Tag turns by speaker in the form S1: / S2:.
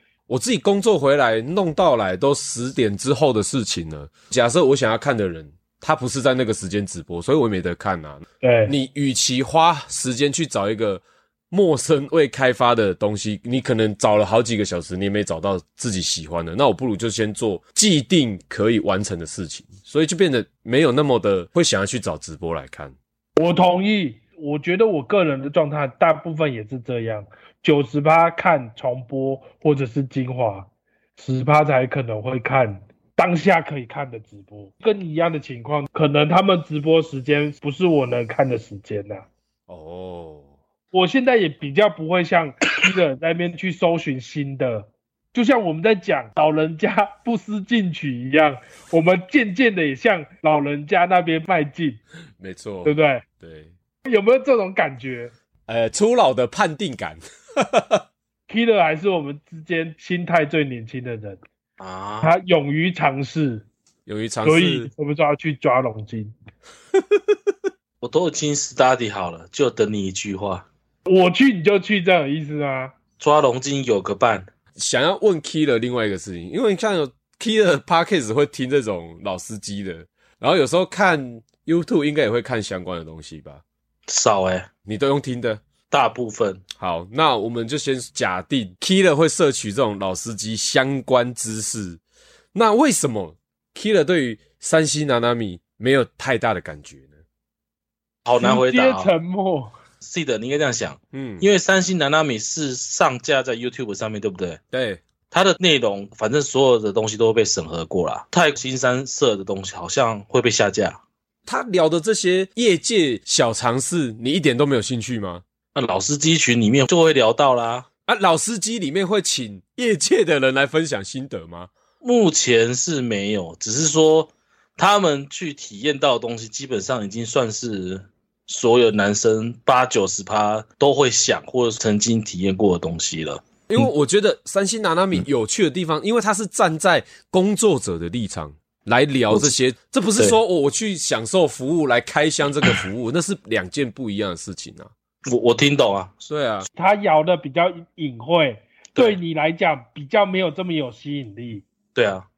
S1: 我自己工作回来弄到来都十点之后的事情了。假设我想要看的人，他不是在那个时间直播，所以我也没得看啊。
S2: 对，
S1: 你与其花时间去找一个陌生未开发的东西，你可能找了好几个小时，你也没找到自己喜欢的，那我不如就先做既定可以完成的事情，所以就变得没有那么的会想要去找直播来看。
S2: 我同意。我觉得我个人的状态大部分也是这样，九十趴看重播或者是精华，十趴才可能会看当下可以看的直播。跟你一样的情况，可能他们直播时间不是我能看的时间啊呐、
S1: 哦，
S2: 我现在也比较不 会像一人在那边去搜寻新的，就像我们在讲老人家不思进取一样，我们渐渐的也向老人家那边迈进，
S1: 没错，
S2: 对不对？
S1: 对，
S2: 有没有这种感觉
S1: 呃，初老的判定感，
S2: ？Killer 还是我们之间心态最年轻的人，
S3: 啊，
S2: 他勇于尝试，
S1: 勇于尝
S2: 所以
S1: 试。
S2: 我们就要去抓龙筋。
S3: 我都已经 study 好了，就等你一句话。
S2: 我去你就去，这样有意思吗？啊
S3: 抓龙筋有个伴。
S1: 想要问 Key 的另外一个事情，因为你看 Key 的 Podcast 会听这种老司机的，然后有时候看 YouTube 应该也会看相关的东西吧？
S3: 少哎、
S1: 你都用听的？
S3: 大部分
S1: 好，那我们就先假定 Killer 会摄取这种老司机相关知识。那为什么 Killer 对于山西拿纳米没有太大的感觉呢？
S3: 好难回答、
S2: 直接
S3: 哦。
S2: 沉默。
S3: 是的，你应该这样想，
S1: 嗯，
S3: 因为三星南纳米是上架在 YouTube 上面，对不对？
S1: 对，
S3: 它的内容，反正所有的东西都会被审核过啦。太新三社的东西好像会被下架。
S1: 他聊的这些业界小常识，你一点都没有兴趣吗？
S3: 那老司机群里面就会聊到啦。
S1: 啊，老司机里面会请业界的人来分享心得吗？
S3: 目前是没有，只是说他们去体验到的东西，基本上已经算是所有男生八九十趴都会想或者曾经体验过的东西了。
S1: 因为我觉得山西拿纳米有趣的地方，因为他是站在工作者的立场来聊这些，这不是
S3: 对
S1: 说我我去享受服务来开箱这个服 务，那是两件不一样的事情啊。
S3: 我我听懂啊，
S1: 对啊，
S2: 他摇的比较隐晦，
S3: 对
S2: 对你来讲比较没有这么有吸引力。
S3: 对啊，